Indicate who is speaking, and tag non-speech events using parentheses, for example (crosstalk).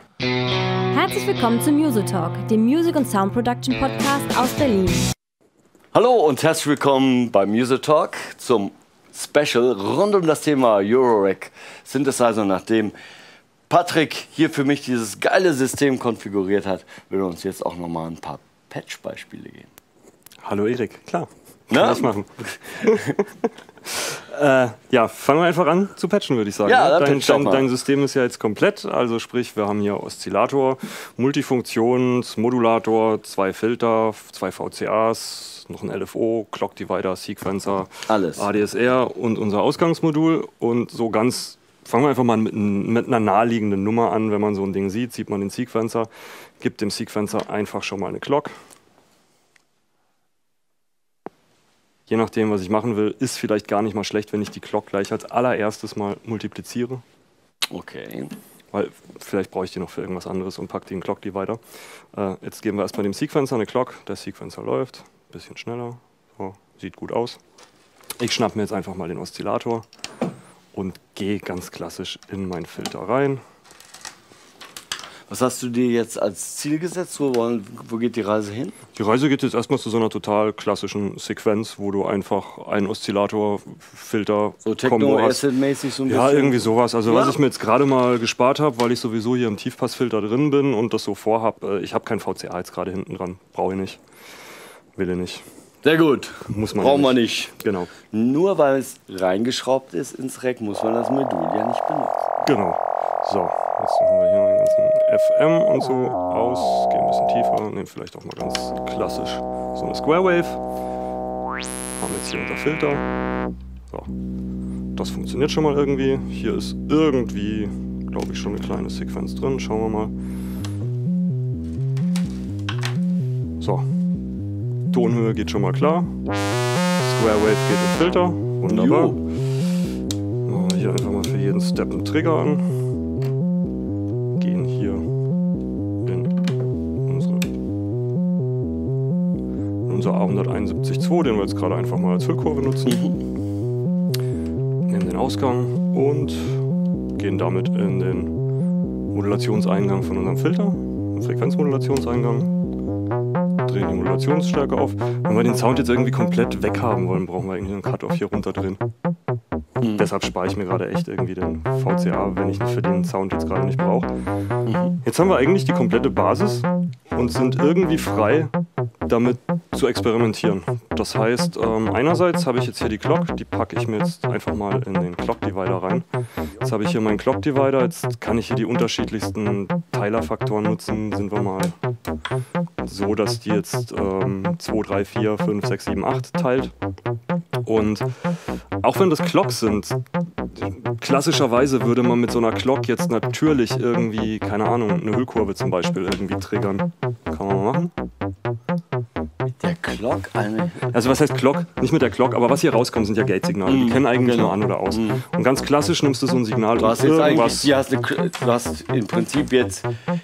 Speaker 1: Herzlich willkommen zum Music Talk, dem Music und Sound Production Podcast aus Berlin.
Speaker 2: Hallo und herzlich willkommen beim Music Talk zum Special rund um das Thema Eurorack Synthesizer. Nachdem Patrick hier für mich dieses geile System konfiguriert hat, will er uns jetzt auch nochmal ein paar Patch-Beispiele geben.
Speaker 3: Hallo Erik, klar.
Speaker 2: Na?
Speaker 3: Kann ich machen. (laughs) äh, ja, fangen wir einfach an zu patchen, würde ich sagen.
Speaker 2: Ja,
Speaker 3: ne? dein, dein, dein System ist ja jetzt komplett, also sprich, wir haben hier Oszillator, Multifunktionsmodulator, zwei Filter, zwei VCAs, noch ein LFO, Clock Divider, Sequencer,
Speaker 2: Alles.
Speaker 3: ADSR und unser Ausgangsmodul und so ganz Fangen wir einfach mal mit, mit einer naheliegenden Nummer an. Wenn man so ein Ding sieht, sieht man den Sequencer, gibt dem Sequencer einfach schon mal eine Clock. Je nachdem, was ich machen will, ist vielleicht gar nicht mal schlecht, wenn ich die Clock gleich als allererstes mal multipliziere.
Speaker 2: Okay.
Speaker 3: Weil vielleicht brauche ich die noch für irgendwas anderes und packe die in Clock Divider. Äh, jetzt geben wir erstmal dem Sequencer eine Clock. Der Sequencer läuft. Bisschen schneller. So, sieht gut aus. Ich schnapp mir jetzt einfach mal den Oszillator und gehe ganz klassisch in meinen Filter rein.
Speaker 2: Was hast du dir jetzt als Ziel gesetzt? Wo, wollen, wo geht die Reise hin?
Speaker 3: Die Reise geht jetzt erstmal zu so einer total klassischen Sequenz, wo du einfach einen Oszillator-Filter
Speaker 2: So
Speaker 3: Combo hast.
Speaker 2: Techno-Acid-mäßig so ein
Speaker 3: Ja,
Speaker 2: bisschen?
Speaker 3: irgendwie sowas. Also was
Speaker 2: Ja.
Speaker 3: ich mir jetzt gerade mal gespart habe, weil ich sowieso hier im Tiefpassfilter drin bin und das so vorhab, äh, ich habe kein VCA jetzt gerade hinten dran. Brauche ich nicht. Will ich nicht.
Speaker 2: Sehr gut.
Speaker 3: Muss man
Speaker 2: Brauchen
Speaker 3: ja
Speaker 2: wir nicht.
Speaker 3: Genau.
Speaker 2: Nur weil es reingeschraubt ist ins Rack, muss man das Modul ja nicht benutzen.
Speaker 3: Genau. So, machen wir hier den ganzen FM und so aus. Gehen ein bisschen tiefer. Nehmen vielleicht auch mal ganz klassisch so eine Square Wave. Haben jetzt hier unser Filter. So. Das funktioniert schon mal irgendwie. Hier ist irgendwie, glaube ich, schon eine kleine Sequenz drin. Schauen wir mal. So. Tonhöhe geht schon mal klar. Square Wave geht im Filter. Wunderbar. Machen wir hier einfach mal für jeden Step einen Trigger an. Unser A171.2, den wir jetzt gerade einfach mal als Füllkurve nutzen. Nehmen den Ausgang und gehen damit in den Modulationseingang von unserem Filter, den Frequenzmodulationseingang. Drehen die Modulationsstärke auf. Wenn wir den Sound jetzt irgendwie komplett weghaben wollen, brauchen wir eigentlich einen Cut-Off hier runterdrehen. Deshalb spare ich mir gerade echt irgendwie den VCA, wenn ich für den Sound jetzt gerade nicht brauche. Jetzt haben wir eigentlich die komplette Basis und sind irgendwie frei, damit zu experimentieren. Das heißt, ähm, einerseits habe ich jetzt hier die Clock, die packe ich mir jetzt einfach mal in den Clock Divider rein. Jetzt habe ich hier meinen Clock Divider, jetzt kann ich hier die unterschiedlichsten Teilerfaktoren nutzen. Sind wir mal so, dass die jetzt ähm, 2, 3, 4, 5, 6, 7, 8 teilt. Und auch wenn das Clocks sind, klassischerweise würde man mit so einer Clock jetzt natürlich irgendwie, keine Ahnung, eine Hüllkurve zum Beispiel irgendwie triggern. Kann man mal machen.
Speaker 2: Eine.
Speaker 3: Also was heißt Clock? Nicht mit der Clock, aber was hier rauskommt, sind ja Gate-Signale. Die kennen eigentlich
Speaker 2: genau.
Speaker 3: nur an oder aus. Und ganz klassisch nimmst du so ein Signal
Speaker 2: Du hast jetzt eigentlich,
Speaker 3: irgendwas.
Speaker 2: die hast du hast im Prinzip jetzt